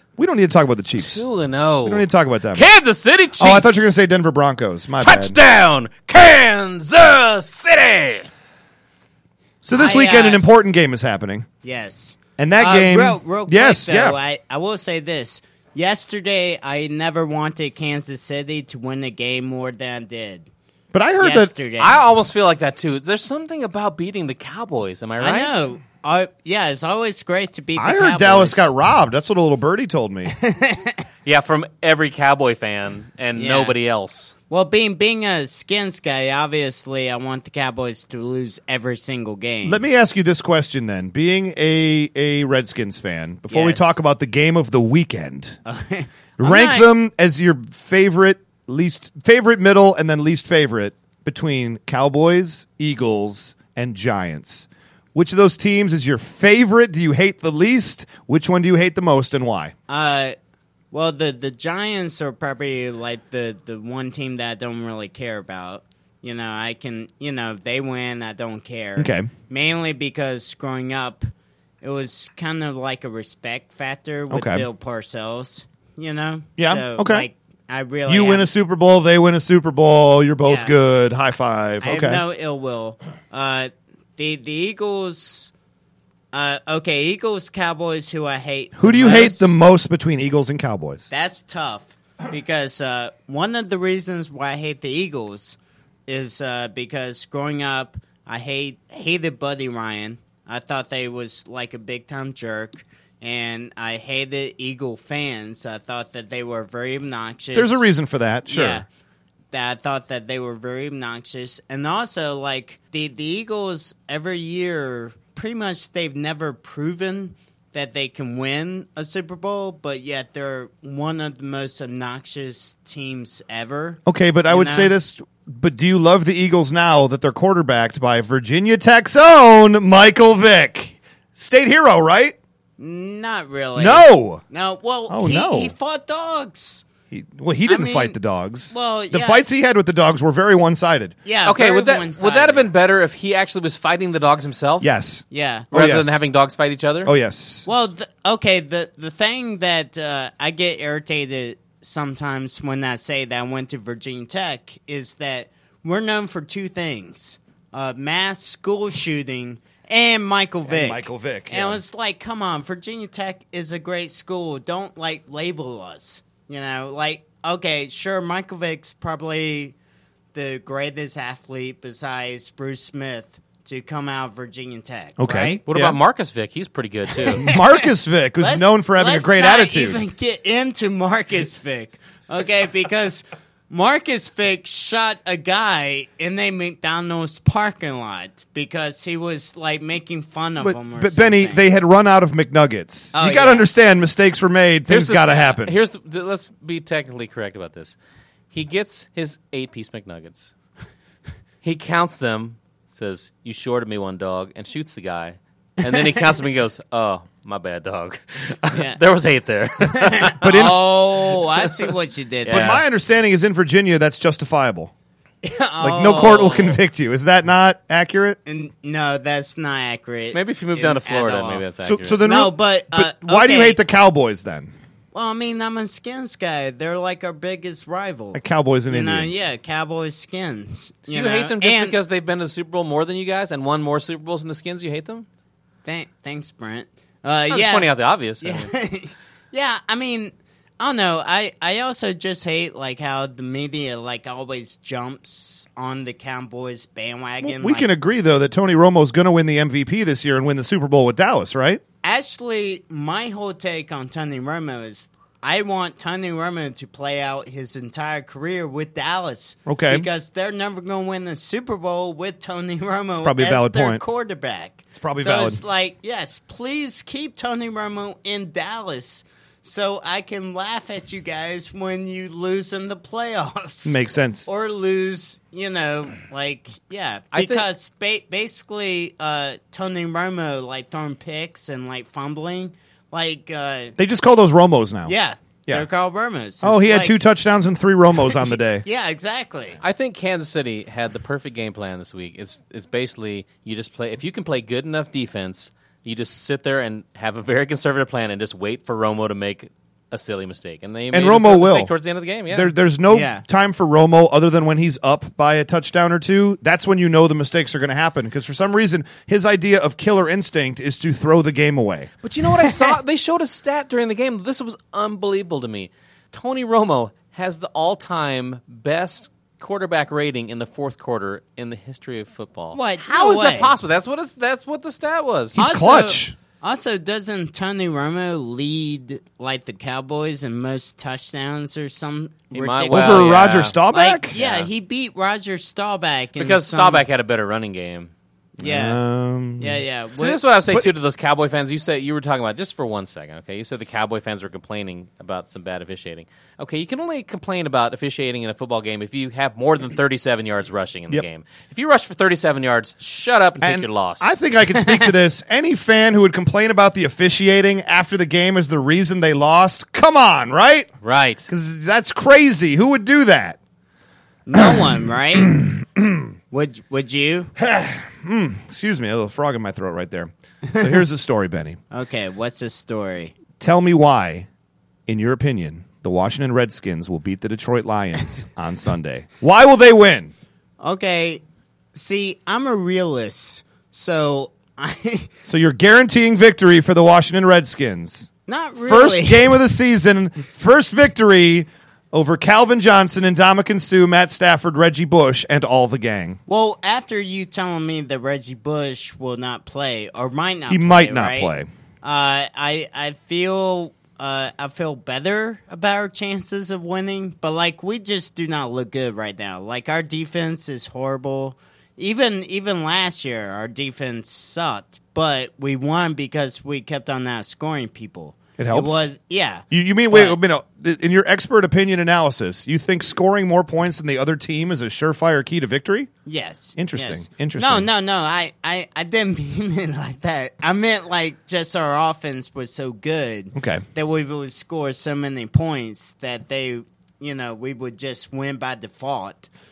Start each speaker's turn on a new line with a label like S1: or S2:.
S1: We don't need to talk about the Chiefs. We
S2: Two and oh.
S1: don't need to talk about them.
S2: Kansas City Chiefs.
S1: oh, I thought you were going to say Denver Broncos. My bad.
S2: touchdown, Kansas City.
S1: So this
S3: I,
S1: weekend,
S3: uh,
S1: an important game is happening,
S3: Yes.
S1: and that
S3: Uh,
S1: game.
S3: real, real quick,
S1: yes,
S3: though,
S1: yeah.
S3: I, I will say this. Yesterday, I never wanted Kansas City to win a game more than I did.
S1: but I heard
S3: Yesterday.
S2: I almost feel like that too. There's something about beating the Cowboys. Am I right?
S3: I know. Uh, yeah, it's always great to beat
S1: that
S3: the
S1: I heard
S3: Cowboys.
S1: Dallas got robbed. That's what a little birdie told me.
S2: Yeah, from every Cowboy fan and
S3: Yeah.
S2: nobody else.
S3: Well, being being a skins guy, obviously, I want the Cowboys to lose every single game.
S1: Let me ask you this question then. Being a a Redskins fan, before we
S3: Yes.
S1: talk about the game of the weekend, rank
S3: not-
S1: them as your favorite, least favorite, middle, and then least favorite between Cowboys, Eagles, and Giants. Which of those teams is your favorite? Do you hate the least? Which one do you hate the most, and why?
S3: Uh, well, the the Giants are probably like the the one team that I don't really care about. You know, I can you know if they win, I don't care.
S1: Okay.
S3: Mainly because growing up, it was kind of like a respect factor with
S1: Okay.
S3: Bill Parcells. You know.
S1: Yeah,
S3: So,
S1: okay.
S3: Like, I really
S1: you
S3: have,
S1: win a Super Bowl, they win a Super Bowl. You're both
S3: Oh, Yeah.
S1: good. High five.
S3: I
S1: okay.
S3: have no ill will. Uh, the the Eagles. Uh, okay, Eagles, Cowboys, who I hate.
S1: Who do you hate
S3: most.
S1: the most between Eagles and Cowboys?
S3: That's tough because uh, one of the reasons why I hate the Eagles is uh, because growing up, I hate hated Buddy Ryan. I thought they was like a big time jerk, and I hated Eagle fans. I thought that they were very obnoxious.
S1: There's a reason for that. Sure.
S3: Yeah. That I thought that they were very obnoxious. And also like the the Eagles every year pretty much they've never proven that they can win a Super Bowl, but yet they're one of the most obnoxious teams ever.
S1: Okay, but I
S3: You
S1: would
S3: know?
S1: say this. But do you love the Eagles now that they're quarterbacked by Virginia Tech's own Michael Vick, state hero, right?
S3: Not really.
S1: No.
S3: No, well
S1: Oh,
S3: he,
S1: no.
S3: he fought dogs.
S1: He, well, he didn't
S3: mean,
S1: fight the dogs.
S3: well,
S1: the
S3: yeah.
S1: fights he had with the dogs were very one-sided.
S3: Yeah.
S2: okay,
S3: very
S2: would that would
S3: one-sided.
S2: that have been better if he actually was fighting the dogs himself?
S1: Yes.
S3: Yeah.
S1: Oh,
S2: rather
S1: yes.
S2: than having dogs fight each other.
S1: Oh yes.
S3: Well, th- okay. The the thing that uh, I get irritated sometimes when I say that I went to Virginia Tech is that we're known for two things: uh, mass school shooting and Michael Vick.
S1: Michael Vick,
S3: And
S1: yeah.
S3: it's like, come on, Virginia Tech is a great school. Don't like label us. You know, like okay, sure, Michael Vick's probably the greatest athlete besides Bruce Smith to come out of Virginia Tech.
S1: Okay.
S3: right?
S2: What
S1: Yeah.
S2: about Marcus Vick? He's pretty good too.
S1: Marcus Vick was
S3: Let's-
S1: known for having a
S3: let's
S1: great
S3: not
S1: attitude.
S3: Even get into Marcus Vick, okay? Because Marcus Vick shot a guy in a McDonald's parking lot because he was like making fun of
S1: but,
S3: him. Or
S1: but Benny,
S3: something.
S1: they had run out of McNuggets.
S3: Oh,
S1: you got to
S3: yeah.
S1: understand, mistakes were made.
S2: Here's
S1: Things
S2: the-
S1: got to happen.
S2: Here's the, the- let's be technically correct about this. He gets his eight piece McNuggets. he counts them, says, "You shorted me one dog," and shoots the guy. And then he counts them and goes, "Oh, my bad, dog.
S3: Yeah.
S2: there was eight there."
S1: but in,
S3: oh, I see what you did.
S2: Yeah.
S3: there.
S1: my understanding is in Virginia that's justifiable.
S3: Oh.
S1: Like no court will convict you. Is that not accurate?
S3: N- No, that's not accurate.
S2: maybe if you move
S3: in-
S2: down to
S3: at
S2: Florida,
S3: all.
S2: maybe that's
S1: So,
S2: accurate.
S1: so then
S3: No,
S1: real-
S3: but, uh,
S1: why do you
S3: okay.
S1: hate the Cowboys then?
S3: Well, I mean, I'm a skins guy. They're like our biggest rival.
S1: The Cowboys and
S3: you know,
S1: Indians.
S3: yeah, Cowboys skins.
S2: So you hate them just
S3: And
S2: because they've been to the Super Bowl more than you guys and won more Super Bowls than the Skins. You hate them?
S3: thank- thanks, Brent. Uh,
S2: I'm
S3: yeah,
S2: just pointing out the obvious. I mean.
S3: Yeah. yeah, I mean, I don't know. I, I also just hate like how the media like always jumps on the Cowboys
S1: Well,
S3: bandwagon.
S1: we
S3: like,
S1: can agree though that Tony Romo's going to win the MVP this year and win the Super Bowl with Dallas, right?
S3: actually my whole take on Tony Romo is I want Tony Romo to play out his entire career with Dallas.
S1: Okay.
S3: Because they're never going to win the Super Bowl with Tony Romo
S1: probably a
S3: as
S1: valid
S3: their
S1: point.
S3: quarterback. It's
S1: probably
S3: so
S1: valid.
S3: it's like, yes, please keep Tony Romo in Dallas so I can laugh at you guys when you lose in the playoffs
S1: Makes sense.
S3: or lose, you know, like yeah,
S2: I
S3: because ba- basically uh, Tony Romo like throwing picks and like fumbling, like uh,
S1: they just call those Romos now.
S3: yeah,
S1: Yeah.
S3: they're called Romos.
S1: Oh,
S3: It's
S1: he had
S3: like-
S1: two touchdowns and three Romos on the day.
S3: Yeah, exactly.
S2: I think Kansas City had the perfect game plan this week. It's it's basically you just play if you can play good enough defense, you just sit there and have a very conservative plan and just wait for Romo to make a silly mistake, and they
S1: And
S2: made a
S1: Romo
S2: silly
S1: will.
S2: mistake towards the end of the game. Yeah,
S1: There, there's no
S3: Yeah.
S1: time for Romo other than when he's up by a touchdown or two. That's when you know the mistakes are going to happen because for some reason his idea of killer instinct is to throw the game away.
S2: But you know what I saw? they showed a stat during the game. This was unbelievable to me. Tony Romo has the all-time best quarterback rating in the fourth quarter in the history of football.
S3: What?
S2: How
S3: No
S2: is
S3: way.
S2: that possible? That's what it's, that's what the stat was.
S1: He's clutch.
S3: Also, doesn't Tony Romo lead like the Cowboys in most touchdowns or some
S2: He might
S3: ridiculous?
S2: well,
S1: Over
S2: yeah.
S1: Roger Staubach?
S3: Like, yeah,
S2: Yeah.
S3: he beat Roger Staubach in
S2: because
S3: some,
S2: Staubach had a better running game.
S3: Yeah,
S1: Um,
S3: yeah, yeah.
S2: So
S3: What-
S2: this is what I would say
S1: but-
S2: too to those Cowboy fans. You said you were talking about just for one second, okay? You said the Cowboy fans were complaining about some bad officiating. Okay, you can only complain about officiating in a football game if you have more than thirty-seven yards rushing in the
S1: Yep.
S2: game. If you rush for thirty-seven yards, shut up and,
S1: And
S2: take your loss.
S1: I think I can speak to this. Any fan who would complain about the officiating after the game as the reason they lost, come on, right?
S2: right.
S1: Because that's crazy. Who would do that?
S3: no one, right? would would you?
S1: Excuse me, a little frog in my throat right there. So here's the story, Benny.
S3: Okay, what's the story?
S1: Tell me why, in your opinion, the Washington Redskins will beat the Detroit Lions on Sunday. Why will they win?
S3: Okay, see, I'm a realist, so I
S1: So you're guaranteeing victory for the Washington Redskins.
S3: not really.
S1: First game of the season, first victory over Calvin Johnson and Dominican Sue, Matt Stafford, Reggie Bush, and all the gang.
S3: Well, after you telling me that Reggie Bush will not play or might not,
S1: He
S3: play,
S1: might not
S3: right?
S1: play.
S3: Uh, I I feel uh, I feel better about our chances of winning, but like we just do not look good right now. Like our defense is horrible. Even even last year, our defense sucked, but we won because we kept on not scoring people.
S1: It helps?
S3: It was yeah.
S1: You, you mean wait a
S3: But-
S1: minute? In your expert opinion analysis, you think scoring more points than the other team is a surefire key to victory?
S3: Yes.
S1: Interesting,
S3: yes.
S1: interesting.
S3: No, no, no. I, I, I didn't mean it like that. I meant like just our offense was so good.
S1: Okay.
S3: That we would score so many points that they, you know, we would just win by default.